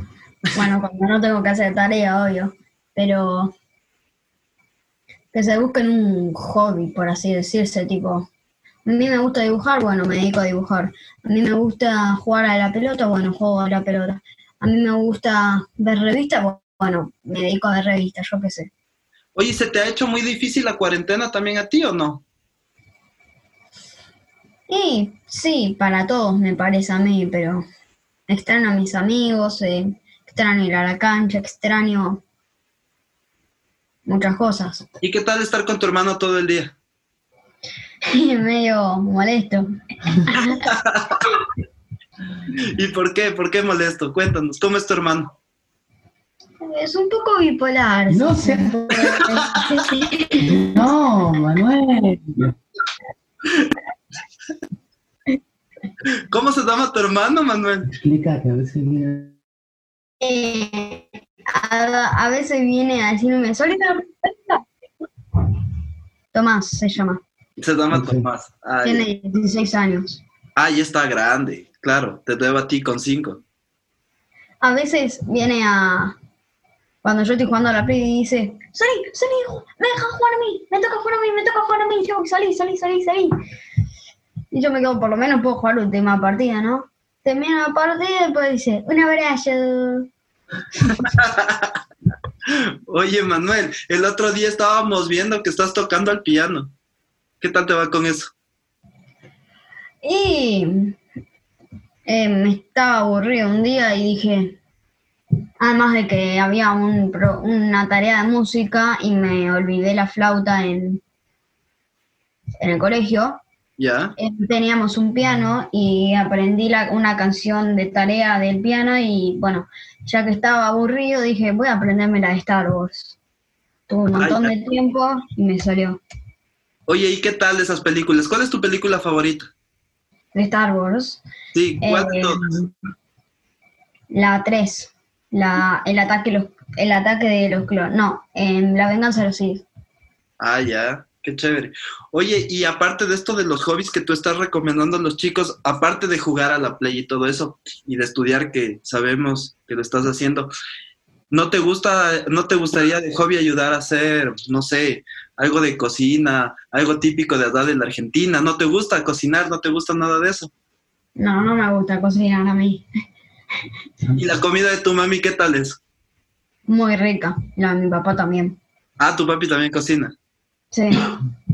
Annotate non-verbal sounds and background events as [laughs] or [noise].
bueno, [laughs] cuando no tengo que hacer tarea, obvio. Pero que se busquen un hobby, por así decirse, tipo, a mí me gusta dibujar, bueno, me dedico a dibujar. A mí me gusta jugar a la pelota, bueno, juego a la pelota. A mí me gusta ver revistas, bueno, me dedico a ver revistas, yo qué sé. Oye, ¿se te ha hecho muy difícil la cuarentena también a ti o no? Y sí, para todos me parece a mí, pero extraño a mis amigos, eh, extraño ir a la cancha, extraño muchas cosas. ¿Y qué tal estar con tu hermano todo el día? [laughs] medio molesto. [laughs] ¿Y por qué? ¿Por qué molesto? Cuéntanos, ¿cómo es tu hermano? Es un poco bipolar. No sé. [laughs] No, Manuel. ¿Cómo se llama tu hermano, Manuel? Explícate, a si viene. Eh, a, a veces viene a decirme, Solita, Tomás se llama. Se llama. Tomás. Tiene 16 años. Ah, ya está grande. Claro, te debo a ti con cinco. A veces viene a. Cuando yo estoy jugando a la Play y dice: Salí, salí, me deja jugar a mí, me toca jugar a mí, me toca jugar a mí. Y yo, salí, salí, salí, salí. Y yo me quedo, por lo menos puedo jugar última partida, ¿no? Termina la partida y después dice: Un abrazo. [laughs] Oye, Manuel, el otro día estábamos viendo que estás tocando el piano. ¿Qué tal te va con eso? Y eh, me estaba aburrido un día y dije, además de que había un pro- una tarea de música y me olvidé la flauta en, en el colegio, ¿Ya? eh, teníamos un piano y aprendí la- una canción de tarea del piano y bueno, ya que estaba aburrido dije, voy a aprenderme la de Star Wars. Tuve un montón de tiempo y me salió. Oye, ¿y qué tal esas películas? ¿Cuál es tu película favorita? De Star Wars. Sí, ¿cuál de Eh, todas? La 3. La, el, ataque los, el ataque de los clones. No, en La venganza de los Sith. Ah, ya, qué chévere. Oye, y aparte de esto de los hobbies que tú estás recomendando a los chicos, aparte de jugar a la play y todo eso, y de estudiar, que sabemos que lo estás haciendo, ¿no te gusta, no te gustaría de hobby ayudar a hacer, no sé, algo de cocina, algo típico de allá de la Argentina? ¿No te gusta cocinar? ¿No te gusta nada de eso? No, no me gusta cocinar a mí. ¿Y la comida de tu mami qué tal es? Muy rica. La de mi papá también. Ah, tu papi también cocina. Sí.